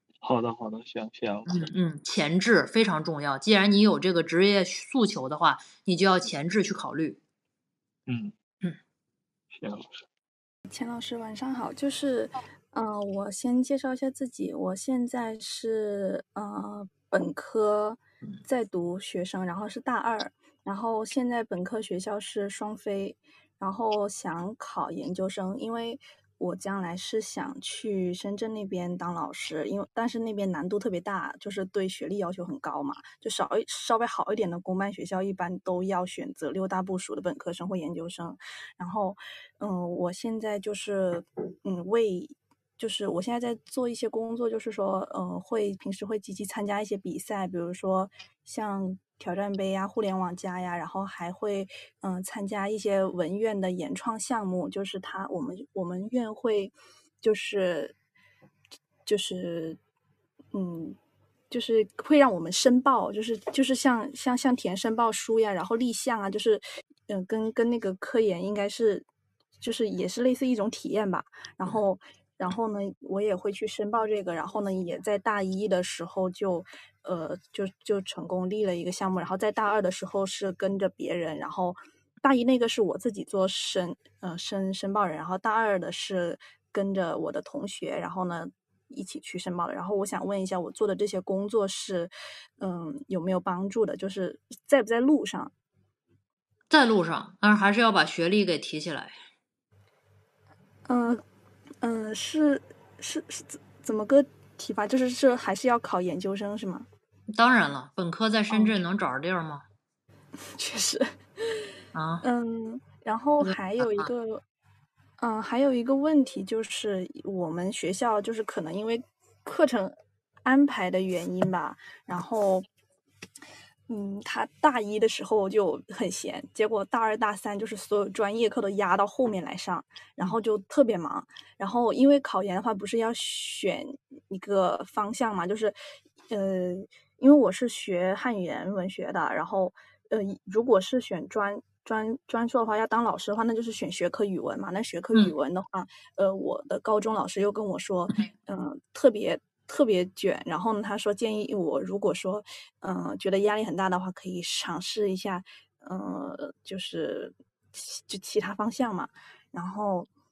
好的，好的，行，谢谢老师。嗯嗯，前置非常重要。既然你有这个职业诉求的话，你就要前置去考虑。嗯嗯，谢谢老师。钱老师晚上好，就是，呃，我先介绍一下自己，我现在是呃本科在读学生，然后是大二，然后现在本科学校是双非，然后想考研究生，因为我将来是想去深圳那边当老师，因为但是那边难度特别大，就是对学历要求很高嘛，就稍微稍微好一点的公办学校一般都要选择六大部署的本科生或研究生，然后，嗯，我现在就是，嗯，为，就是我现在在做一些工作，就是说，呃，会平时会积极参加一些比赛，比如说像挑战杯呀、互联网加呀，然后还会，嗯、参加一些文院的研创项目，就是他我们我们院会，就是，就是，嗯。就是会让我们申报，就是就是像像像填申报书呀，然后立项啊，就是嗯、呃跟跟那个科研应该是就是也是类似一种体验吧。然后然后呢，我也会去申报这个，然后呢，也在大一的时候就呃就就成功立了一个项目，然后在大二的时候是跟着别人，然后大一那个是我自己做申呃申申报人，然后大二的是跟着我的同学，然后呢。一起去申报的。然后我想问一下，我做的这些工作是，嗯，有没有帮助的？就是在不在路上？在路上，但是还是要把学历给提起来。嗯嗯，是是是怎怎么个提法？就是这还是要考研究生是吗？当然了，本科在深圳能找着地儿吗？确实。啊，嗯，然后还有一个，嗯，还有一个问题就是我们学校就是可能因为课程安排的原因吧，然后，嗯，他大一的时候就很闲，结果大二大三就是所有专业课都压到后面来上，然后就特别忙。然后因为考研的话不是要选一个方向嘛，就是，呃，因为我是学汉语言文学的，然后，呃，如果是选专专专硕的话，要当老师的话，那就是选学科语文嘛。那学科语嗯文的话，呃，我的高中老师又跟我说，嗯、特别特别卷。然后呢，他说建议我，如果说，嗯、觉得压力很大的话，可以尝试一下，呃，就是就其他方向嘛。然后，